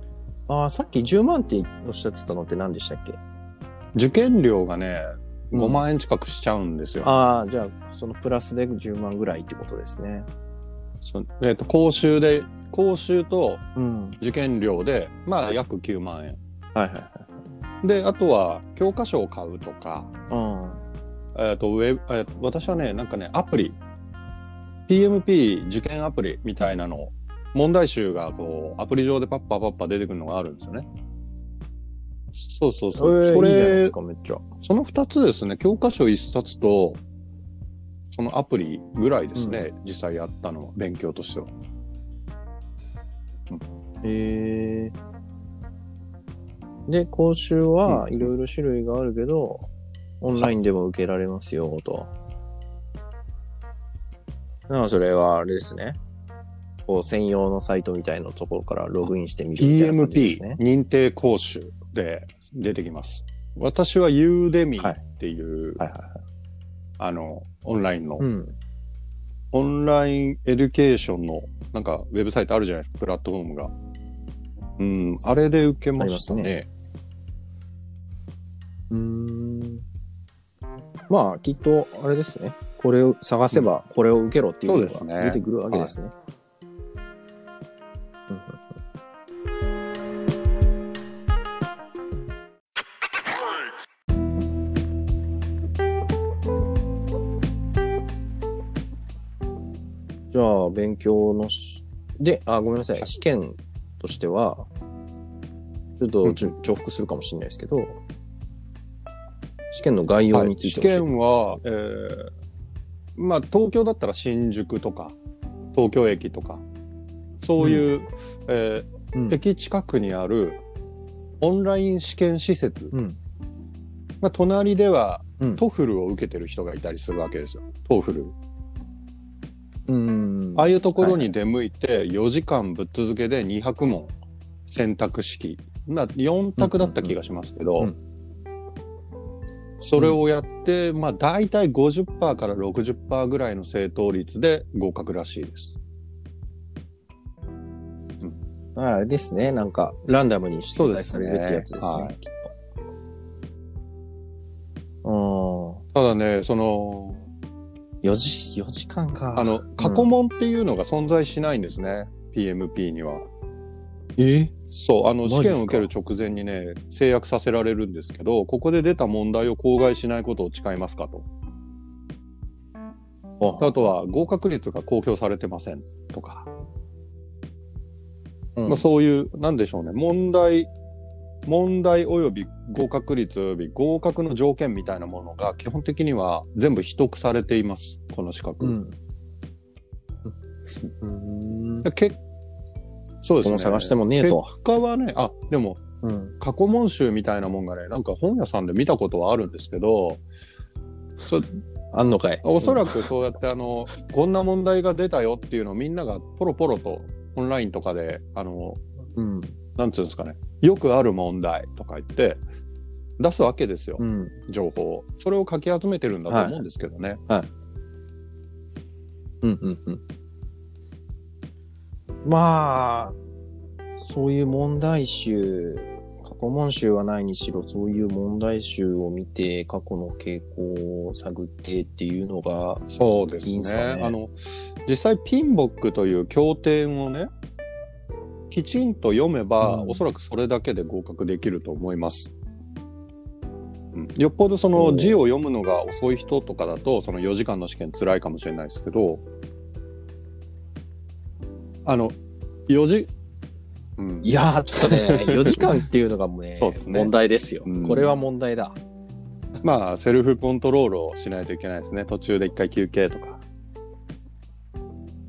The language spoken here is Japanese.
ああ、さっき10万っておっしゃってたのって何でしたっけ受験料がねうん5万円近くしちゃうんですよ、ああ、じゃあ、そのプラスで10万ぐらいってことですね。そえっと講習で講習とうん。受験料でまあ約9万円はいはいはい。であとは教科書を買うとか、うん。えっとウェブえっと私はねなんかねアプリ PMP 受験アプリみたいなのを問題集がこうアプリ上でパッパパッパ出てくるのがあるんですよねそうそうそう、えーそいいじゃないでれすか、めっちゃ。その2つですね、教科書1冊と、そのアプリぐらいですね、実際やったのは、勉強としては。へえで、講習はいろいろ種類があるけど、オンラインでも受けられますよ、と。なあ、それはあれですね。こう、専用のサイトみたいなところからログインしてみるみたいな感じですね PMP、。認定講習で出てきます。私はユーデミーっていう、はいはいはい。あの、オンラインの、うん。オンラインエデュケーションの、なんか、ウェブサイトあるじゃないですか、プラットフォームが。うん、あれで受けましたありますね。うーん。まあ、きっと、あれですね。これを探せば、これを受けろっていうそうのですがね出てくるわけですね。うんうんじゃあ、勉強のし、で、あ、ごめんなさい。試験としては、ちょっとちょ重複するかもしれないですけど、試験の概要はにい、つい試て教えて験くださいは、えーまあ、東京だったら新宿とか、東京駅とか、そういう、えうんー駅近くにあるオンライン試験施設、うんまあ、隣では、うんトフルを受けてる人がいたりするわけですよ。トフル。うんああいうところはいはに出向いて、4時間ぶっ続けで200問選択式。な4択だった気がしますけど、うんうんそれをやって、まあ大体50%から60%ぐらいの正答率で合格らしいです。あれですね。なんか、ランダムに出題されるってやつですね。はいきっとただね、その、ああ、4時、4時間か。あの、過去問っていうのが存在しないんですね、PMP には。えそう、あマの、ジっす試か験を受ける直前にね、制約させられるんですけど、ここで出た問題を口外しないことを誓いますかと。あとは合格率が公表されてませんとか、うんまあ、そういう、なんでしょうね、問題、問題および合格率および合格の条件みたいなものが基本的には全部秘匿されています、この資格。うん。うん。でけそうですこね。の探してもねえと。結果はね、あ、でもうん。過去問集みたいなもんがね、なんか本屋さんで見たことはあるんですけど、そあんのかい。おそらくそうやってあのこんな問題が出たよっていうのをみんながポロポロとオンラインとかであのうん。なんつうんですかねよくある問題とか言って出すわけですようん。情報をそれをかき集めてるんだと思うんですけどね、うん。うん。うん。まあ、そういう問題集、過顧問集はないにしろ、そういう問題集を見て、過去の傾向を探ってっていうのが、そうですねいいんすかねあの実際ピンボックという経典をねきちんと読めば、うんおそらくそれだけで合格できると思います。うんよっぽどそのおー字を読むのが遅い人とかだとその4時間の試験辛いかもしれないですけどあの4時、うんいやー、ちょっと ね、4時間っていうのがもうね、そうですね問題ですよ、うんこれは問題だ。まあセルフコントロールをしないといけないですね途中で一回休憩とか